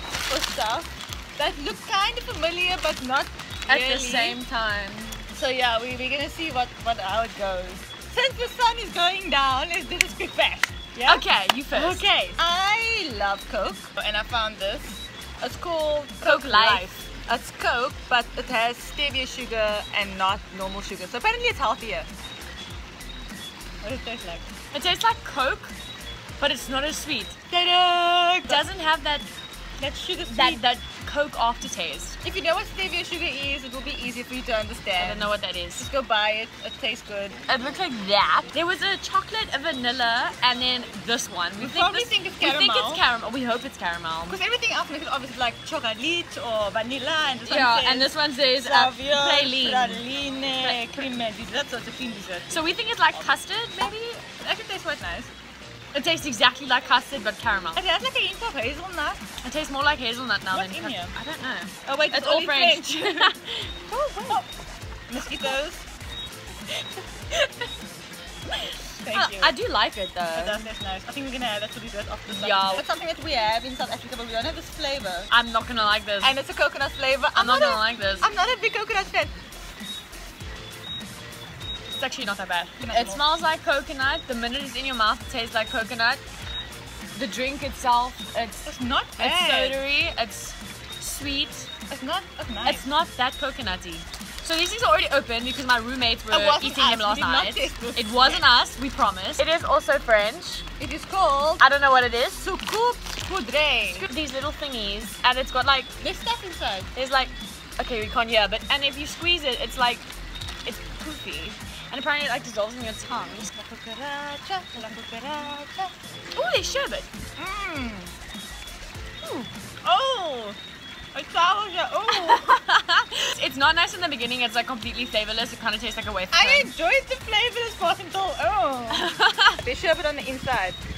for stuff that look kind of familiar but not At really. the same time. So yeah, we, we're gonna see what, what how it goes. Since the sun is going down, let's do this quick fast. Yeah? Okay, you first. Okay. I love Coke and I found this. It's called Coke Life. It's Coke, but it has stevia sugar and not normal sugar. So apparently it's healthier. What does it taste like? It tastes like Coke, but it's not as sweet. Ta-da! It doesn't have that That sugar sweet. that that Coke aftertaste. if you know what stevia sugar is, it will be easy for you to understand. I don't know what that is. Just go buy it. It tastes good. It looks like that. There was a chocolate, a vanilla, and then this one. We, probably this, think it's We think caramel. it's caramel. We hope it's caramel. Because everything else makes it obviously like chocolate or vanilla and this one Yeah, says and this one says uh, Savia, praline. praline, cream, that sort of thing dessert. So we think it's like custard, maybe. Actually tastes quite nice. It tastes exactly like custard, but caramel. It has like a hint of hazelnut. It tastes more like hazelnut now What's than in here? I don't know. Oh wait, It's all only French. oh, wait. Mosquitoes. Thank Uh, you. I do like it It though. does taste nice. I think we're gonna have that for dessert after this. Yeah. It's something that we have in South Africa, but we don't have this flavor. I'm not gonna like this. And it's a coconut flavor. I'm not a- gonna like this. I'm not a big coconut fan. It's actually not that bad. It smells like coconut. The minute it's in your mouth, it tastes like coconut. The drink itself, it's It's not it's bad. sodery. It's sweet. It's not. It's nice. It's not that coconutty. So these things are already open because my roommates were It wasn't eating them us. last We did not night. It wasn't us. We promise. It is also French. It is called I don't know what it is. soucoupe poudrée. These little thingies, and it's got like There's stuff inside. There's like, okay, we can't hear, but and if you squeeze it, it's like, it's poofy, and apparently it like dissolves in your tongue. La cucaracha, la cucaracha. Oh, there's sherbet. Mmm. Oh, it's sour. Oh, it's not nice in the beginning. It's like completely flavorless. It kind of tastes like a wafer. I enjoyed the flavorless part until oh. There's sherbet on the inside,